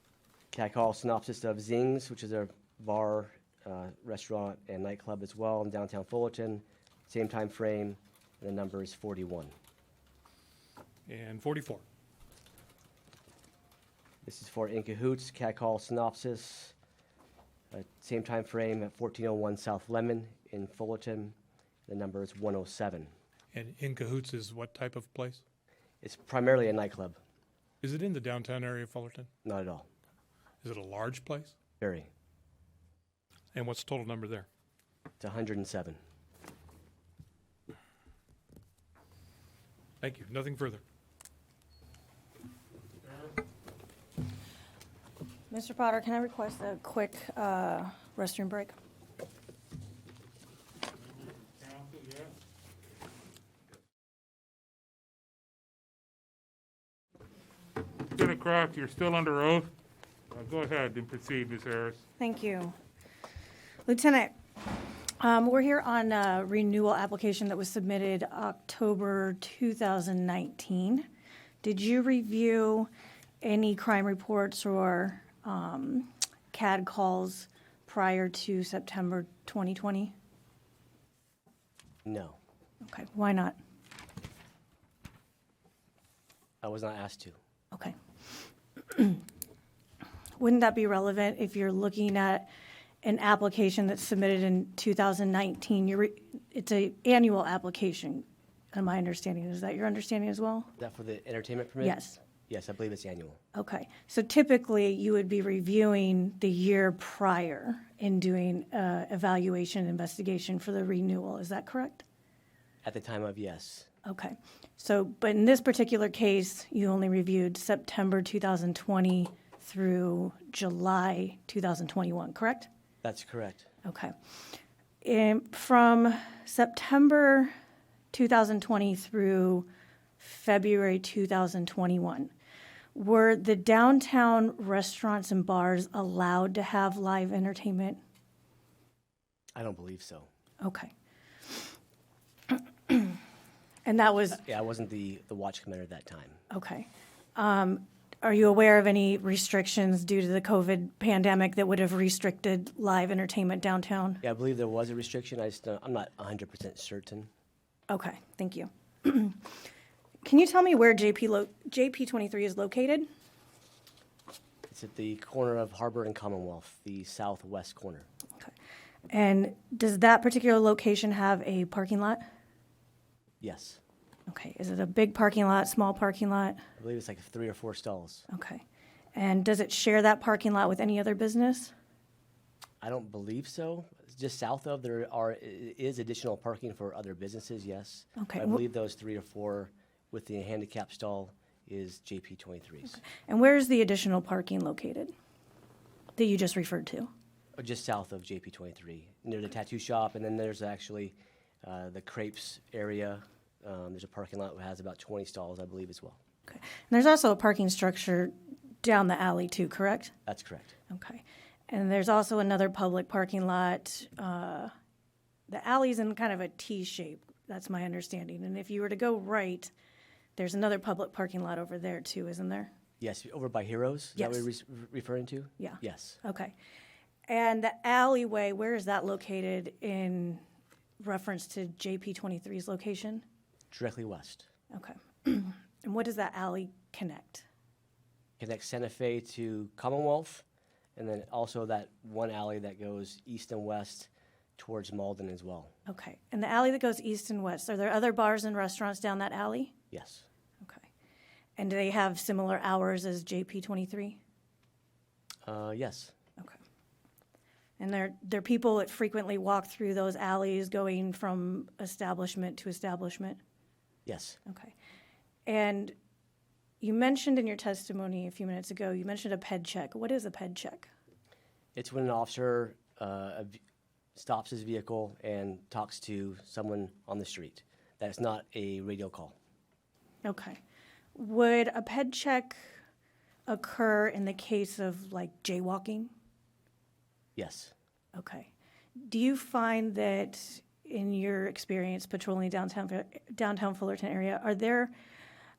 Can I call a synopsis of Zings, which is a bar, uh, restaurant, and nightclub as well in downtown Fullerton, same time frame, and the number is 41. And 44. This is for In Cahoots, Cat Call Synopsis, uh, same time frame at 1401 South Lemon in Fullerton. The number is 107. And In Cahoots is what type of place? It's primarily a nightclub, Is it in the downtown area of Fullerton? not at all. Is it a large place? Very. And what's the total number there? It's 107. Thank you. Nothing further. Mr. Potter, can I request a quick uh, restroom break? Senator Cross, you're still under oath. Uh, Go ahead and proceed, Ms. Harris. Thank you. Lieutenant, um, we're here on a renewal application that was submitted October 2019. Did you review any crime reports or um, CAD calls prior to September 2020? No, Okay, why not? I was not asked to. Okay. Wouldn't that be relevant if you're looking at an application that's submitted in 2019? You're, re- it's a annual application, in my understanding. Is that your understanding as well? Is that for the entertainment permit? Yes. Yes, I believe it's annual. Okay. So typically, you would be reviewing the year prior and doing uh, evaluation, investigation for the renewal. Is that correct? At the time of yes, Okay. So, but in this particular case, you only reviewed September 2020 through July 2021, correct? that's correct. Okay. And from September 2020 through February 2021, were the downtown restaurants and bars allowed to have live entertainment? I don't believe so. Okay. And that was Yeah, I wasn't the, the watch commander at that time. Okay. Um, Are you aware of any restrictions due to the COVID pandemic that would have restricted live entertainment downtown? Yeah, I believe there was a restriction. I just, don't- I'm not 100% certain. Okay, thank you. Can you tell me where JP lo, JP twenty-three is located? It's at the corner of Harbor and Commonwealth, the southwest corner. Okay. And does that particular location have a parking lot? Yes. Okay, is it a big parking lot, small parking lot? I believe it's like three or four stalls. Okay. And does it share that parking lot with any other business? I don't believe so. Just south of, there are, i- is additional parking for other businesses, yes. Okay, I wh- believe those three or four with the handicap stall is JP 23s, And where is the additional parking located that you just referred to? Uh, just south of JP 23, near the tattoo shop. And then there's actually uh, the crepes area. Um, There's a parking lot that has about 20 stalls, I believe, as well. Okay. And there's also a parking structure down the alley too, correct? That's correct. Okay. And there's also another public parking lot. uh, The alley's in kind of a T shape, that's my understanding. And if you were to go right, there's another public parking lot over there too, isn't there? Yes, over by Heroes? Is that what Yes. you're res- referring to? Yeah. Yes. Okay. And the alleyway, where is that located in reference to JP 23's location? Directly west. Okay. And what does that alley connect? connects Santa Fe to Commonwealth, and then also that one alley that goes east and west towards Malden as well. Okay. And the alley that goes east and west, are there other bars and restaurants down that alley? Yes, Okay. And do they have similar hours as JP 23? uh, yes, Okay. And they're, they're people that frequently walk through those alleys going from establishment to establishment? yes, Okay. And you mentioned in your testimony a few minutes ago, you mentioned a ped check. What is a ped check? it's when an officer uh, a v- stops his vehicle and talks to someone on the street. That's not a radio call. Okay. Would a ped check occur in the case of like jaywalking? Yes, Okay. Do you find that in your experience patrolling downtown downtown Fullerton area, are there